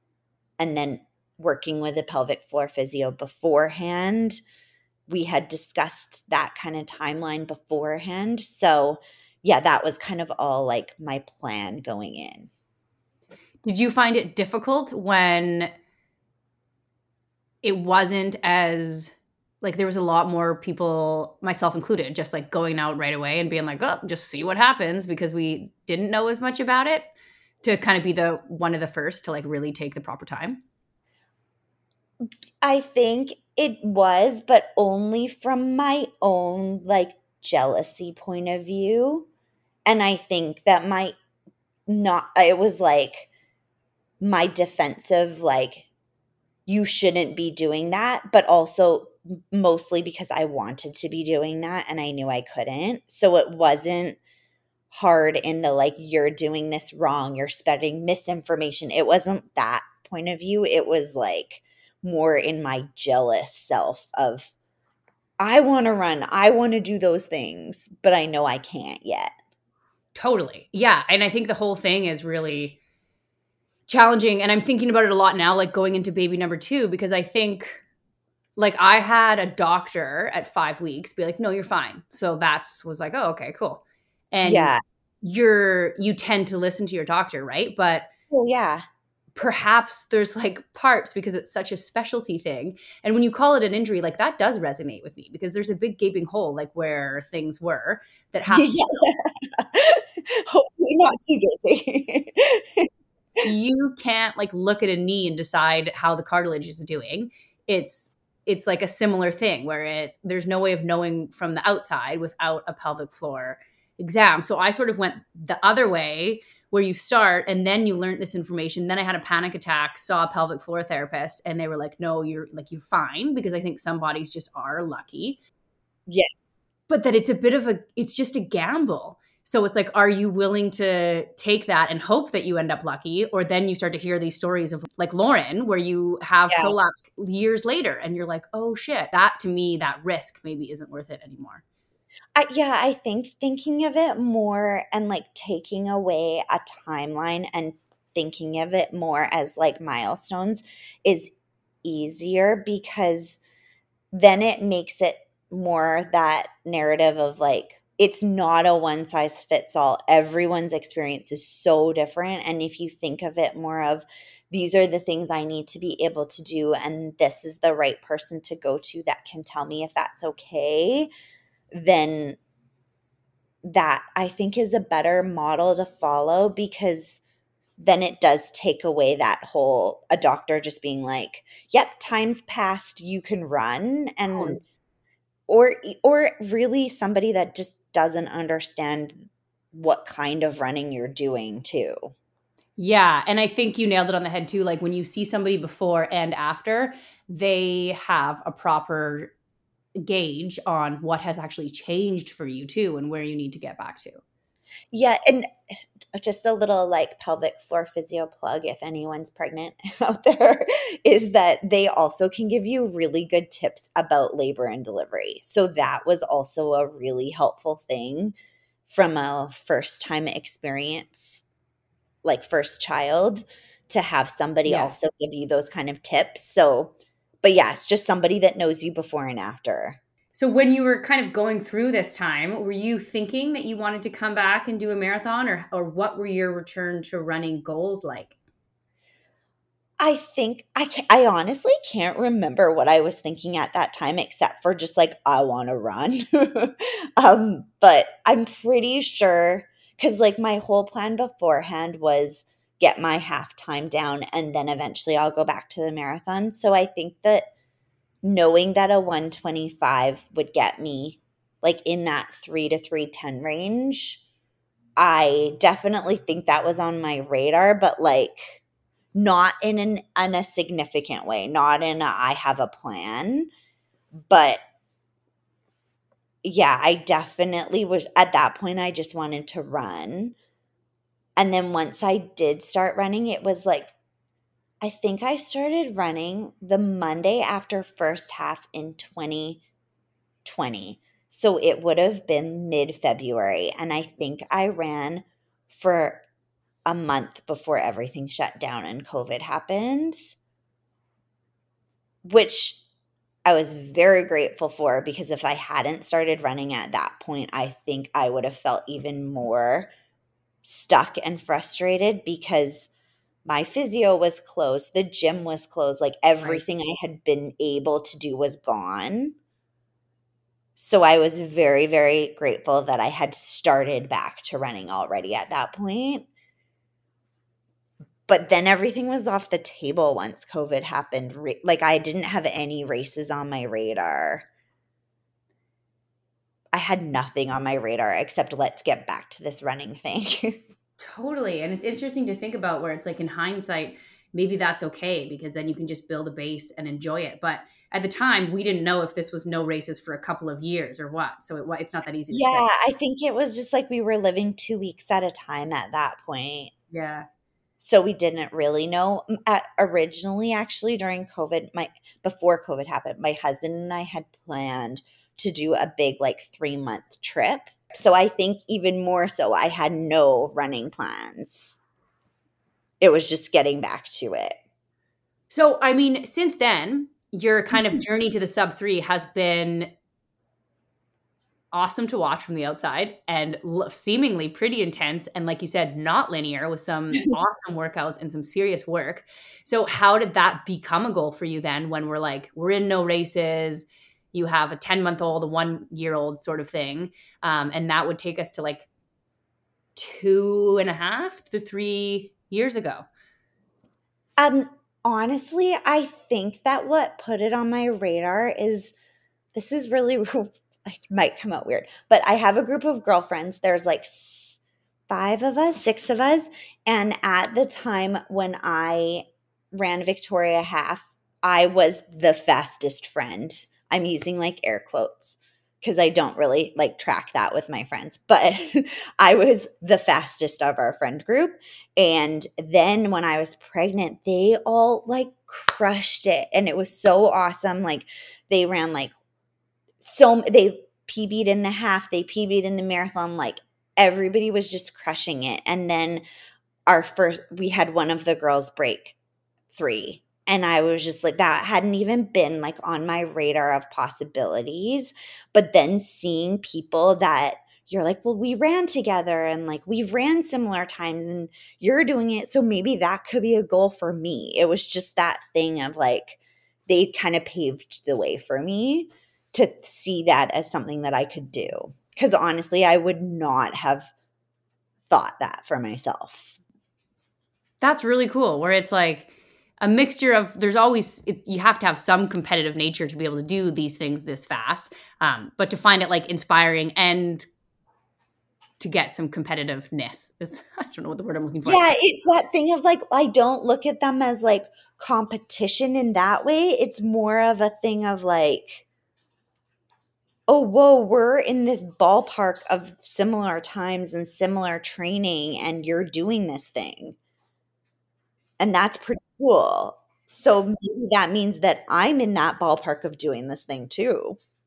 And then working with a pelvic floor physio beforehand, we had discussed that kind of timeline beforehand. So, yeah, that was kind of all like my plan going in. Did you find it difficult when it wasn't as like there was a lot more people myself included just like going out right away and being like oh just see what happens because we didn't know as much about it to kind of be the one of the first to like really take the proper time. I think it was but only from my own like jealousy point of view. And i think that my not it was like my defensive like you shouldn't be doing that but also mostly because I wanted to be doing that and I knew I couldn't. So it wasn't hard in the like, you're doing this wrong, you're spreading misinformation. It wasn't that point of view. It was like more in my jealous self of, I want to run, I want to do those things, but I know I can't yet. Totally. Yeah. And I think the whole thing is really challenging. And I'm thinking about it a lot now, like going into baby number two, because I think like I had a doctor at five weeks be like, no, you're fine. So that's was like, oh, okay, cool. And yeah, you're you tend to listen to your doctor, right? But oh yeah. Perhaps there's like parts because it's such a specialty thing. And when you call it an injury, like that does resonate with me because there's a big gaping hole like where things were that have yeah. hopefully not too gaping. you can't like look at a knee and decide how the cartilage is doing. It's it's like a similar thing where it there's no way of knowing from the outside without a pelvic floor exam. So I sort of went the other way where you start and then you learn this information. Then I had a panic attack, saw a pelvic floor therapist, and they were like, no, you're like, you're fine because I think some bodies just are lucky. Yes. But that it's a bit of a, it's just a gamble. So it's like, are you willing to take that and hope that you end up lucky? Or then you start to hear these stories of like Lauren, where you have yeah. prolapse years later and you're like, oh shit, that to me, that risk maybe isn't worth it anymore. I, yeah, I think thinking of it more and like taking away a timeline and thinking of it more as like milestones is easier because then it makes it more that narrative of like it's not a one size fits all. Everyone's experience is so different. And if you think of it more of these are the things I need to be able to do, and this is the right person to go to that can tell me if that's okay, then that I think is a better model to follow because then it does take away that whole a doctor just being like, yep, time's passed, you can run. And or or really somebody that just doesn't understand what kind of running you're doing too. Yeah, and I think you nailed it on the head too like when you see somebody before and after they have a proper gauge on what has actually changed for you too and where you need to get back to. Yeah, and uh, just a little like pelvic floor physio plug if anyone's pregnant out there is that they also can give you really good tips about labor and delivery. So that was also a really helpful thing from a first time experience like first child to have somebody yeah. also give you those kind of tips. So but yeah, it's just somebody that knows you before and after. So when you were kind of going through this time, were you thinking that you wanted to come back and do a marathon or or what were your return to running goals like? I think I can, I honestly can't remember what I was thinking at that time except for just like I want to run. um but I'm pretty sure cuz like my whole plan beforehand was get my half time down and then eventually I'll go back to the marathon. So I think that knowing that a 125 would get me like in that 3 to 310 range i definitely think that was on my radar but like not in an in a significant way not in a i have a plan but yeah i definitely was at that point i just wanted to run. And then once i did start running it was like I think I started running the Monday after first half in 2020. So it would have been mid February. And I think I ran for a month before everything shut down and COVID happened, which I was very grateful for because if I hadn't started running at that point, I think I would have felt even more stuck and frustrated because my physio was closed, the gym was closed, like everything. I had been able to do was gone. So I was very, very grateful that I had started back to running already at that point. But then everything was off the table once COVID happened. Like I didn't have any races on my radar. I had nothing on my radar except let's get back to this running thing. Totally. And it's interesting to think about where it's like in hindsight, maybe that's okay because then you can just build a base and enjoy it. But at the time, we didn't know if this was no races for a couple of years or what. So it, it's not that easy yeah, I think it was just like we were living two weeks at a time at that point. Yeah. So we didn't really know. At, originally, actually, during COVID, my before COVID happened, my husband and I had planned to do a big like three month trip so I think even more so, I had no running plans. It was just getting back to it. So, I mean, since then, your kind of mm-hmm. journey to the sub three has been awesome to watch from the outside and seemingly pretty intense. And like you said, not linear with some awesome workouts and some serious work. So, how did that become a goal for you then when we're like, we're in no races? You have a 10 month old, a one year old sort of thing. Um, and that would take us to like two and a half to three years ago. Um, honestly, I think that what put it on my radar is this is really like might come out weird, but I have a group of girlfriends. There's like five of us, six of us, and at the time when I ran Victoria half, I was the fastest friend I'm using like air quotes because I don't really like track that with my friends. But I was the fastest of our friend group. And then when I was pregnant, they all like crushed it. And it was so awesome. Like they ran like so, they PB'd in the half, they PB'd in the marathon. Like everybody was just crushing it. And then our first, we had one of the girls break three and I was just like, that hadn't even been like on my radar of possibilities. But then seeing people that you're like, well, we ran together and like we've ran similar times and you're doing it. So maybe that could be a goal for me. It was just that thing of like, they kind of paved the way for me to see that as something that I could do. Because honestly, I would not have thought that for myself. That's really cool. Where it's like, a mixture of there's always it, you have to have some competitive nature to be able to do these things this fast um, but to find it like inspiring and to get some competitiveness. is I don't know what the word I'm looking for. Yeah, it's that thing of like I don't look at them as like competition in that way. It's more of a thing of like oh whoa, we're in this ballpark of similar times and similar training and you're doing this thing. And that's pretty cool. So maybe that means that I'm in that ballpark of doing this thing too.